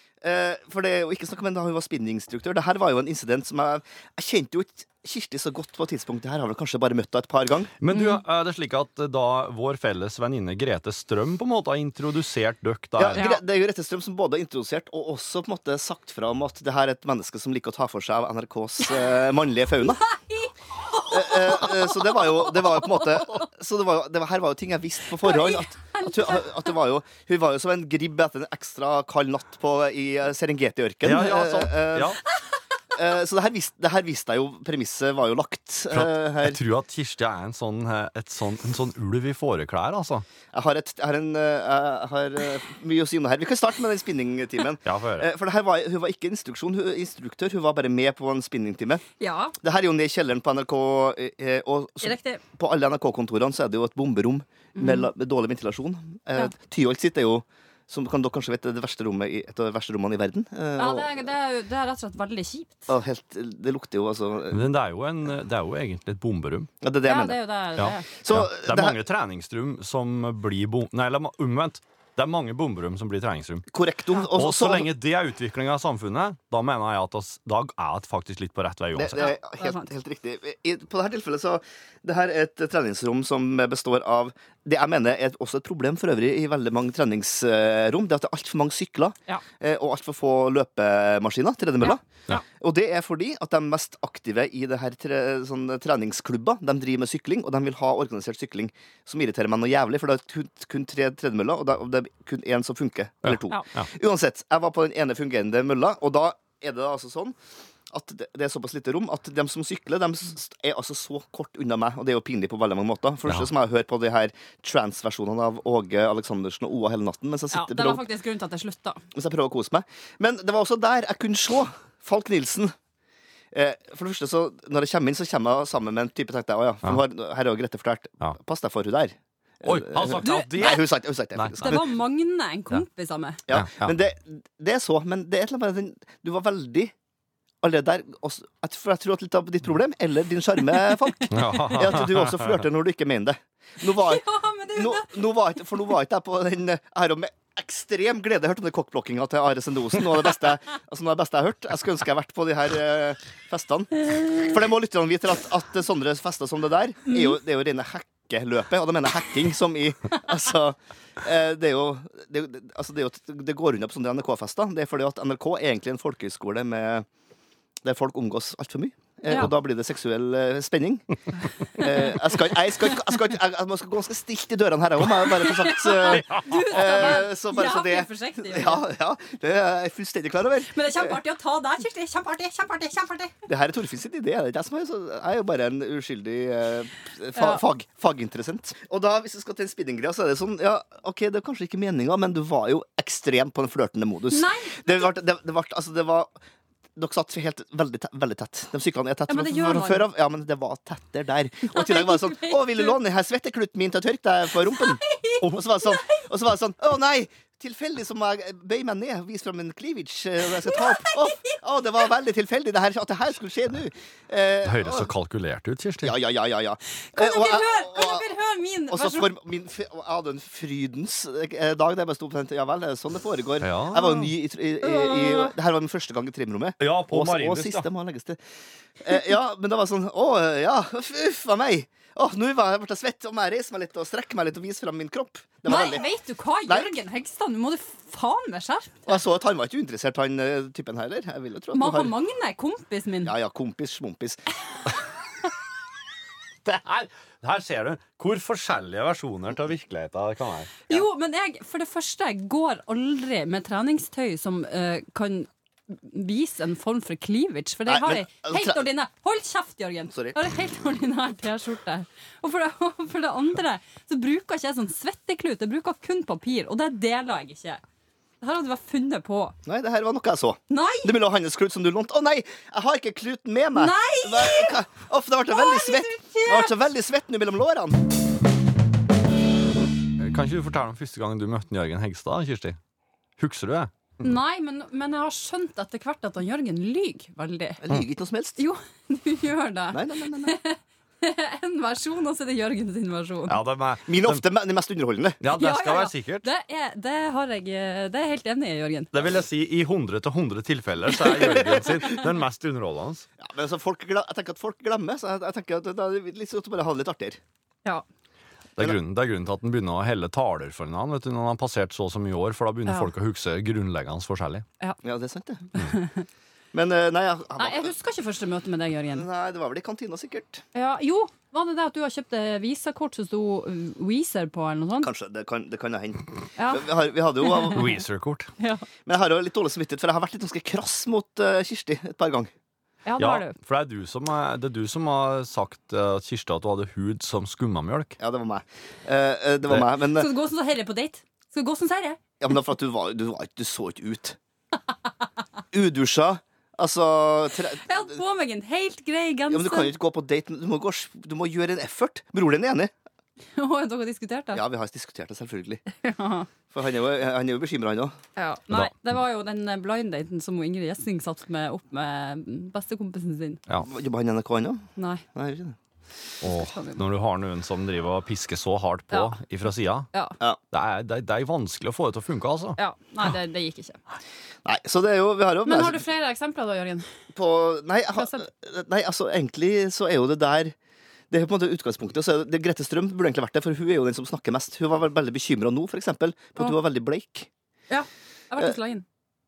eh, For det er jo ikke snakk om en da hun var spinninginstruktør. Det her var jo en incident som jeg Jeg kjente jo ikke Kirsti så godt på et tidspunkt. Det her har vel kanskje bare møtt henne et par ganger. Men du, er det slik at eh, da vår felles venninne Grete Strøm på en måte har introdusert dere Ja, der? Gre- Det er jo Rette Strøm som både har introdusert og også på en måte sagt fra om at det her er et menneske som liker å ta for seg av NRKs eh, mannlige fauna. Eh, eh, eh, så det var jo, det var jo på en måte Så det var jo, det var, her var jo ting jeg visste på forhånd. At, at, hun, at det var jo, hun var jo som en gribb etter en ekstra kald natt på, i eh, Serengeti-ørken. ja, ja, sånn. Eh, eh, ja. eh, så det her, visste, det her visste jeg jo Premisset var jo lagt. eh, her. Jeg tror at Kirsti er en sånn, eh, et sånn, en sånn ulv i fåreklær, altså. Jeg har, et, jeg har, en, eh, jeg har eh, mye å si om det her. Vi kan starte med den spinningtimen. Ja, få høre. Eh, For det her var, hun var ikke instruksjon, hun, instruktør, hun var bare med på en spinningtime. Ja, Det her er jo nede i kjelleren på NRK, eh, og så, riktig. på alle NRK-kontorene så er det jo et bomberom med, la- med dårlig ventilasjon. Eh, Mhm. Ja. Tyholt sitt er jo, som kan dere kanskje vet, det verste rommet i, et av de verste rommene i verden. Eh, Ja, og- det er, det, er, jo- det er rett og slett veldig kjipt. og helt, det lukter jo altså eh, Men det er jo, en, det er jo egentlig et bomberom. ja, Det er det jeg Ja, mener. det er jo det. det Ja. er. Så, ja. Det er det her- mange treningsrom som blir bom... Nei, la meg- omvendt. Det er mange bomberom som blir treningsrom. Korrekt. Og, Og og- så så- lenge det er utviklinga av samfunnet, da mener jeg at oss, da er vi faktisk litt på rett vei Det, uansett. det er det er helt, sant. helt riktig. I, på dette tilfellet så Det her er et treningsrom som består av Det jeg mener er også et problem for øvrig i veldig mange treningsrom. Det er at det er altfor mange sykler Ja. eh, og altfor få løpemaskiner. Tredemøller. Ja. Og det er fordi at de mest aktive i det her tre, sånn, treningsklubber De driver med sykling, og de vil ha organisert sykling. Som irriterer meg noe jævlig, for det er kun, kun tre tredemøller, og det er- og det er kun én som funker. Eller to. Ja. Uansett, jeg var på den ene fungerende mølla, og da er det altså sånn at det det er såpass lite rom at de som sykler, de s- er altså så kort unna meg. Og det er jo pinlig på veldig mange måter. For det Ja. første så må jeg høre på de her trans-versjonene av Åge Aleksandersen og Oa hele natten mens jeg, Ja, sitter, det var prøver, faktisk grunnen til at jeg slutta. mens jeg prøver å kose meg. Men det var også der jeg kunne se Falk Nilsen eh, For det første, så når jeg kommer inn, så kommer jeg sammen med en type tenkte jeg, å ja, for nå har- Her har jo Grete fortalt. Ja. Pass deg for hun der. Eh, Oi, han sa ikke at det! Nei, hun sa ikke hun sa ikke det. Nei. faktisk. Det var Magne, en kompis av meg. Ja, Ja, ja. Men det, det er så. Men det er et eller annet med den Du var veldig allerede der. Også, jeg tror- jeg tror at litt av ditt problem, eller din sjarme, folk, er at du også flørter når du ikke mener det. Nå var, Ja, men det er nå, jo det. nå var ikke, for nå var ikke jeg på den eh, her og med ekstrem glede. Jeg hørte om den kokkblokkinga til Are Sendosen. Noe av det beste, altså noe av det beste jeg har hørt. Jeg skulle ønske jeg hadde vært på de her eh, festene. For det må lytterne vite at, at sånne fester som det der, er jo, det er jo rene hackeløpet. Og da mener jeg hacking som i Altså, eh, det er jo Det, er jo- det- altså, det, er jo, et- det går unna på sånne NRK-fester. Det er fordi at NRK er egentlig en folkehøyskole med der folk omgås altfor mye. Eh, Ja. Og da blir det seksuell eh, spenning. Eh, jeg, skal, jeg, skal, jeg, skal, jeg, jeg må skal gå ganske stilt i dørene her òg, må jeg bare få sagt. eh, Du skal eh, være så bare så jævlig det- forsiktig. ja, ja, det er jeg fullstendig klar over. Men det er kjempeartig å ta deg, Kirsti. Kjempeartig, kjempeartig, kjempeartig. Det her er Torfinn sin idé. Det er ikke jeg som er, så jeg er jo bare en uskyldig eh, fa Ja. fag, faginteressent. Og da, hvis du skal til en spinninggreie, så er det sånn Ja, OK, det er kanskje ikke meninga, men du var jo ekstrem på den flørtende modus. Nei. Det var, det, det var, altså, det var dere satt helt, veldig, tett, veldig tett. De syklene er tett Ja, men fra- det gjør fra man. før av. Ja, men det var tettere der. Og i tillegg var det sånn Nei, Å, vil du låne her svetteklutten min til å tørke deg på rumpen? Og så var det sånn, og så var det sånn Å, nei! Tilfeldig som jeg bøyer meg ned og viser fram en cleavage. eh, Jeg skal ta opp. Å, å, det var veldig tilfeldig det her, at det her skulle skje nå. Eh, Det høres så kalkulert ut, Kirsti. ja, ja, ja, ja, ja. Eh, Kan og dere jeg- høre, og- kan dere høre min og så versjon? for min, f- jeg hadde en frydens eh, dag der jeg bare sto på den. Ja vel, det er sånn det foregår. Ja. Jeg var jo ny i, tr- i, i, i Det her var min første gang i trimrommet. Ja, på og, og Marienlyst, siste ja. må legges til. Eh, ja, men det var sånn Å, ja, uff, uff a meg. Å, nå var jeg- ble jeg svett, og må jeg reise meg litt og strekke meg litt og vise fram min kropp. Det var Nei, veldig. vet du hva, Nei. Jørgen Hegstad, nå må du faen meg skjerpe Og jeg så at han var ikke uinteressert, han eh, typen her heller. Jeg vil jo tro at Ma- han har- Magne, kompisen min. Ja ja, kompis, smumpis. Det her, det her ser du hvor forskjellige versjoner av virkeligheten det kan være. Jo, men jeg, for det første, jeg går aldri med treningstøy som eh, kan vise en form for cleavage. For det Nei, har men- altså, jeg helt tre- ordinær Hold kjeft, Jørgen! Sorry. Jeg har en helt ordinær T-skjorte. Og for det, og for det andre så bruker ikke jeg sånn svetteklut. Jeg bruker kun papir, og det deler jeg ikke. Det her hadde vært funnet på. Nei, det her var noe jeg så. Nei! Du ville ha hans klut som du lånte. Å nei, jeg har ikke kluten med meg. Nei! Hva- hva- Uff, det ble Å, veldig hvis du svett. Det ikke- ble så veldig svett nå mellom lårene. Eh, Kan ikke du fortelle om første gang du møtte Jørgen Hegstad, Kirsti? Husker du det? Nei, men, men jeg har skjønt etter hvert at han Jørgen lyver veldig. Jeg lyver ikke noe som helst. Jo, du gjør det. Nei, nei, nei, nei, nei. En versjon, og så er det Jørgen sin versjon. Ja, det, er, Min er ofte me- den mest underholdende. ja, det Ja, skal ja, ja. være sikkert. Det er, det, har jeg, eh, det er jeg helt enig i, Jørgen. Det vil jeg si, i 100 til 100 tilfeller så er Jørgen sin den mest underholdende. Ja, men altså, folk, gla- jeg tenker at folk glemmer, så jeg, jeg tenker at da er det litt godt å bare ha det litt artigere. Ja. Det er, grunnen, det er grunnen til at han begynner å helle taler for en annen vet du, når han har passert så og så mye år, for da begynner Ja. folk å huske grunnleggende forskjellig. Ja, det er sant, det. Men eh, nei, jeg, Nei, jeg, jeg husker ikke første møte med deg, Jørgen. nei, det var vel i kantina, sikkert. Ja, jo, var det det at du har kjøpt eh, visakort som sto eh, Weezer på, eller noe sånt? Kanskje. Det kan, det kan jo hende. Ja. Men Vi, har, vi hadde jo Weezer-kort. Ja, Men jeg har jo litt dårlig samvittighet, for jeg har vært litt ganske krass mot eh, Kirsti et par ganger. ja det Ja, har du. for det er du som, er- det er du som har sagt eh, Kirsti at du hadde hud som skummamjølk. Ja, det var meg. Eh, eh, det var Det- meg, men eh, Skal du gå som sånn herre på date? Skal du gå som herre? Ja, men det er for at du, var, du, var, ikke- du så ikke ut. Udusja. Altså tre, Jeg hadde på meg en helt grei ja, men Du kan jo genser. ikke gå på date. men Du må, gå, du må gjøre en effort. Bror din er enig. Å, dere har diskutert det? Ja, vi har diskutert det, selvfølgelig. Ja. For han er jo, han er jo bekymra, han òg. Ja. Nei, det var jo den eh, blind-daten som Ingrid Gjessing satt med opp med mm, bestekompisen sin. Jobber han i NRK, han òg? Nei. Nei, gjør ikke det. Åh, når du har noen som driver og pisker så hardt på ifra sida, Ja. det er, det, det er vanskelig å få det til å funke, altså. ja. Nei, det, det gikk ikke. Nei, så det er jo, vi har jo Men har du flere eksempler da, Jørgen? på nei, jeg har- Prosent. nei, altså egentlig så er jo det der det er på en måte utgangspunktet, så er det, det Grete Strøm burde egentlig vært det, for hun er jo den som snakker mest. Hun var vel- veldig bekymra nå, for eksempel, på at hun var veldig bleik. Jeg har vært hos legen.